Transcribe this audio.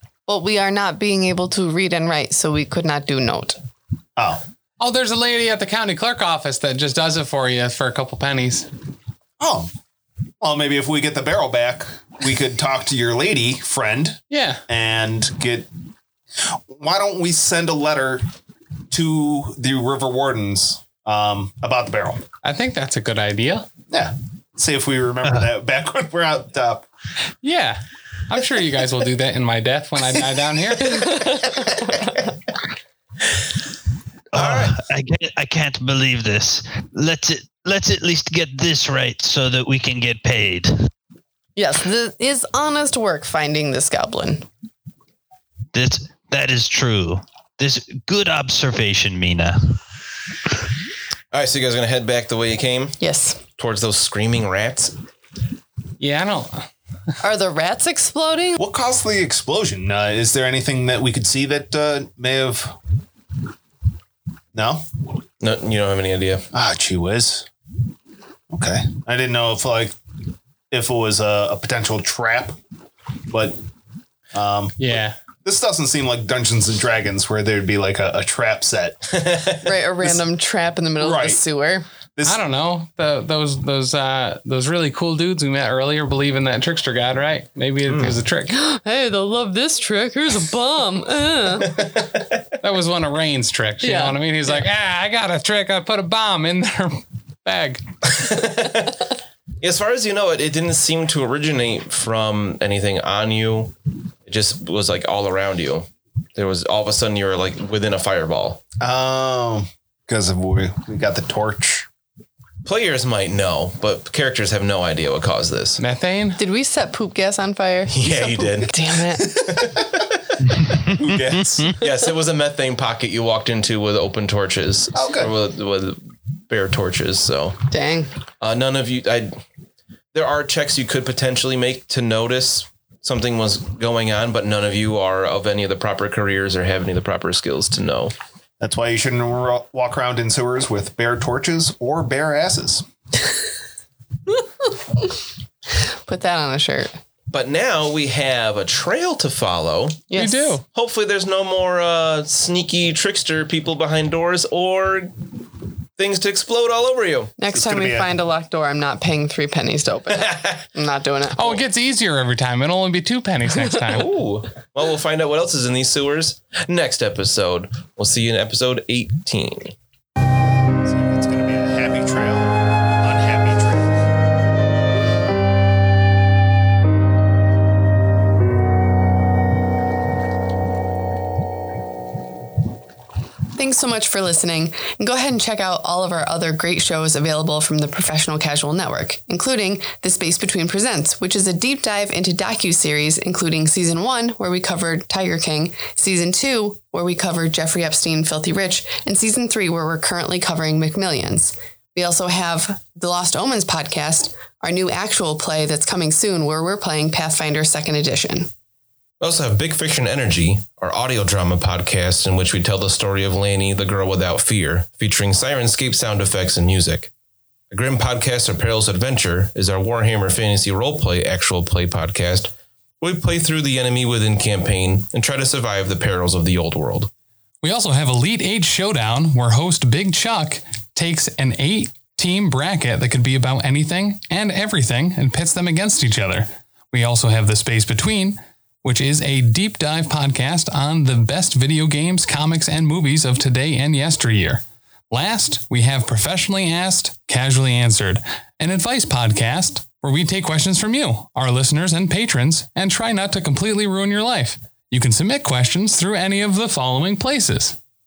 Well, we are not being able to read and write, so we could not do note. Oh. Oh, there's a lady at the county clerk office that just does it for you for a couple pennies. Oh. Well, maybe if we get the barrel back, we could talk to your lady friend Yeah. and get. Why don't we send a letter to the river wardens um, about the barrel? I think that's a good idea. Yeah. See if we remember that back when we're out uh, top. Yeah. I'm sure you guys will do that in my death when I die down here. All right. Uh, I can't, I can't believe this. Let's it, let's at least get this right so that we can get paid. Yes, this is honest work finding this goblin. This that is true. This good observation, Mina. All right, so you guys are going to head back the way you came Yes. towards those screaming rats. Yeah, I don't. Are the rats exploding? What caused the explosion? Uh, is there anything that we could see that uh, may have. No? No, you don't have any idea. Ah, gee whiz. Okay. I didn't know if like if it was a, a potential trap, but Yeah. this doesn't seem like Dungeons and Dragons where there'd be like a, a trap set. Right, a random trap in the middle of Right. the sewer. This I don't know. The, those those uh those really cool dudes we met earlier believe in that trickster god, right? Maybe it was a trick. Hey, they'll love this trick. Here's a bomb. Uh. That was one of Rain's tricks. You Yeah. know what I mean? He's like, ah, I got a trick. I put a bomb in their bag. As far as you know, it, it didn't seem to originate from anything on you. It just was like all around you. There was all of a sudden you were like within a fireball. Um, Oh, because of we, we got the torch. Players might know, but characters have no idea what caused this. Methane? Did we set poop gas on fire? Yeah, you did. Damn it. Who gets? yes, it was a methane pocket you walked into with open torches. Oh, good. Or With, with bare torches. So Dang. uh, none of you. I. There are checks you could potentially make to notice something was going on, but none of you are of any of the proper careers or have any of the proper skills to know. That's why you shouldn't ro- walk around in sewers with bare torches or bare asses. Put that on a shirt. But now we have a trail to follow. Yes. do. Hopefully, there's no more uh, sneaky trickster people behind doors or things to explode all over you. Next It's time gonna we be a- find a locked door, I'm not paying three pennies to open it. I'm not doing it. Oh, it gets easier every time. It'll only be two pennies next time. Ooh. Well, we'll find out what else is in these sewers next episode. We'll see you in episode 18. It's going to be a happy trail, unhappy trail. Thanks so much for listening. And go ahead and check out all of our other great shows available from the Professional Casual Network, including The Space Between Presents, which is a deep dive into docu-series including season 1 where we covered Tiger King, season 2 where we covered Jeffrey Epstein Filthy Rich, and season 3 where we're currently covering McMillions. We also have the Lost Omens podcast, our new actual play that's coming soon where we're playing Pathfinder 2nd Edition. We also have Big Fiction Energy, our audio drama podcast in which we tell the story of Lanny, the girl without fear, featuring sirenscape sound effects and music. A grim podcast of perilous adventure is our Warhammer Fantasy Roleplay actual play podcast. where We play through the enemy within campaign and try to survive the perils of the old world. We also have Elite Eight Showdown, where host Big Chuck takes an eight team bracket that could be about anything and everything and pits them against each other. We also have The Space Between, which is a deep dive podcast on the best video games, comics, and movies of today and yesteryear. Last, we have Professionally Asked, Casually Answered, an advice podcast where we take questions from you, our listeners and patrons, and try not to completely ruin your life. You can submit questions through any of the following places.